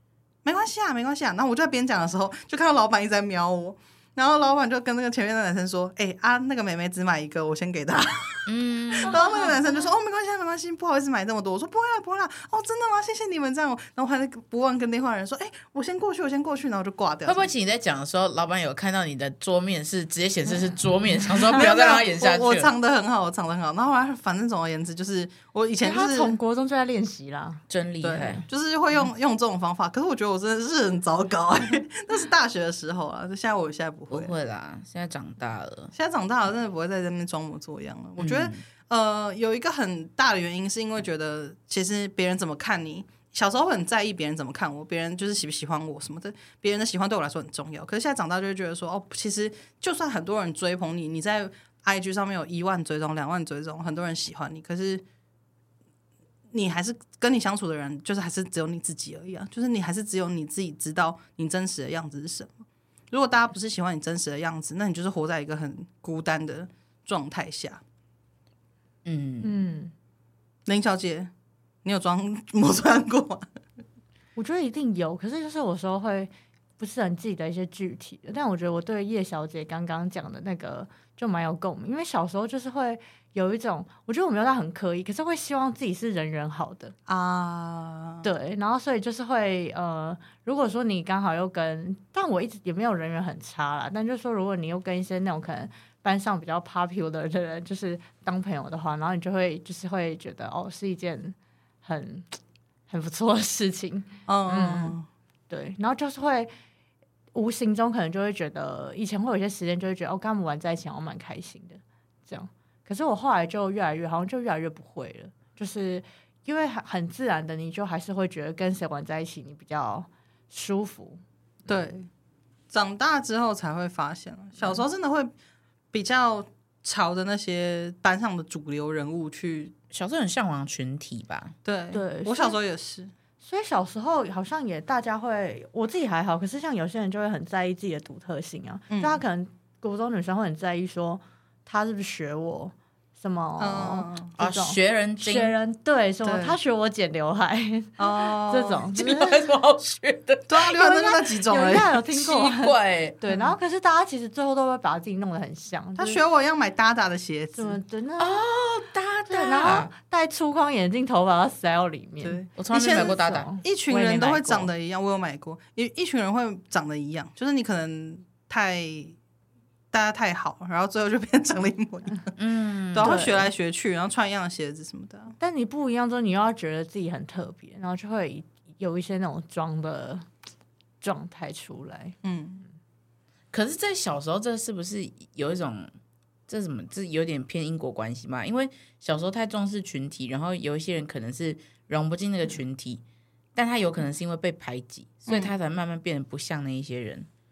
没关系啊，没关系啊。”然后我就在边讲的时候，就看到老板一直在瞄我，然后老板就跟那个前面的男生说：“哎啊，那个妹妹只买一个，我先给她。”嗯， 然后那个男生就说：“哦，没关系啊，没关系，不好意思买这么多。”我说：“不会啦，不会啦。”哦，真的吗？谢谢你们这样哦。然后还不忘跟电话人说：“哎、我先过去，我先过去。”然后就挂掉。会不会其实你在讲的时候，老板有看到你的桌面是直接显示是桌面，想说不要再让他演下 去我我了？藏的很好，我藏的很好。然后后来反正总而言之，就是我以哎前就他是从国中就在练习啦，真厉对害，，就是会嗯用用这种方法。可是我觉得我真的是很糟糕、哎， 那是大学的时候啊，就现在我现在不不会。会啦，现在长大了，现在长大了，真的不会在那边装模作样了。我觉得、呃，有一个很大的原因是因为觉得其实别人怎么看你，小时候会很在意别人怎么看我，别人就是喜不喜欢我什么的，别人的喜欢对我来说很重要。可是现在长大就会觉得说，哦，其实就算很多人追捧你，你在 IG 上面有一万追踪、两万追踪，很多人喜欢你，可是。你还是跟你相处的人，就是还是只有你自己而已啊，就是你还是只有你自己知道你真实的样子是什么。如果大家不是喜欢你真实的样子，那你就是活在一个很孤单的状态下。嗯，嗯，林小姐，你有装魔穿过吗？我觉得一定有，可是就是有时候会不是很记得一些具体的，但我觉得我对叶小姐刚刚讲的那个就蛮有共鸣，因为小时候就是会有一种，我觉得我没有到很刻意，可是会希望自己是人人好的，啊，对，然后所以就是会呃，如果说你刚好又跟，但我一直也没有人缘很差啦，但就是说如果你又跟一些那种可能班上比较 popular 的人就是当朋友的话，然后你就会就是会觉得哦是一件很很不错的事情，嗯，对，然后就是会无形中可能就会觉得，以前会有一些时间就会觉得，哦，跟他们玩在一起，我蛮开心的，这样。可是我后来就越来越，好像就越来越不会了，就是因为很很自然的，你就还是会觉得跟谁玩在一起你比较舒服。对，长大之后才会发现，啊小时候真的会比较朝着那些班上的主流人物去。小时候很向往群体吧，对，对我小时候也是，所以小时候好像也大家会，我自己还好，可是像有些人就会很在意自己的独特性啊，嗯就他可能国中女生会很在意说，她是不是学我什么。嗯，啊，这种学人精 学，人对什么？对他学我剪刘海哦，这 种，就是有什么好学的？对啊，流行的就那几种有而人嗯已。有听奇过？怪 欸，对，然后可是大家其实最后都会把自己弄得很像，他就是学我一样买搭搭的鞋怎么子，的呢？搭对，然后戴粗框眼镜，头发要塞到里面。对，我从啊来没买过搭以档前，一群人都会长得一样，我有买过，一一群人会长得一样，就是你可能太大家太好，然后最后就变成了一模一 样，嗯，然后对学来学去，然后穿一样的鞋子什么的啊。但你不一样之后，你又要觉得自己很特别，然后就会有一些那种装的状态出来。嗯，可是，在小时候，这是不是有一种这什么？这有点偏因果关系嘛？因为小时候太重视群体，然后有一些人可能是融不进那个群体，但他有可能是因为被排挤，所以他才慢慢变得不像那一些人。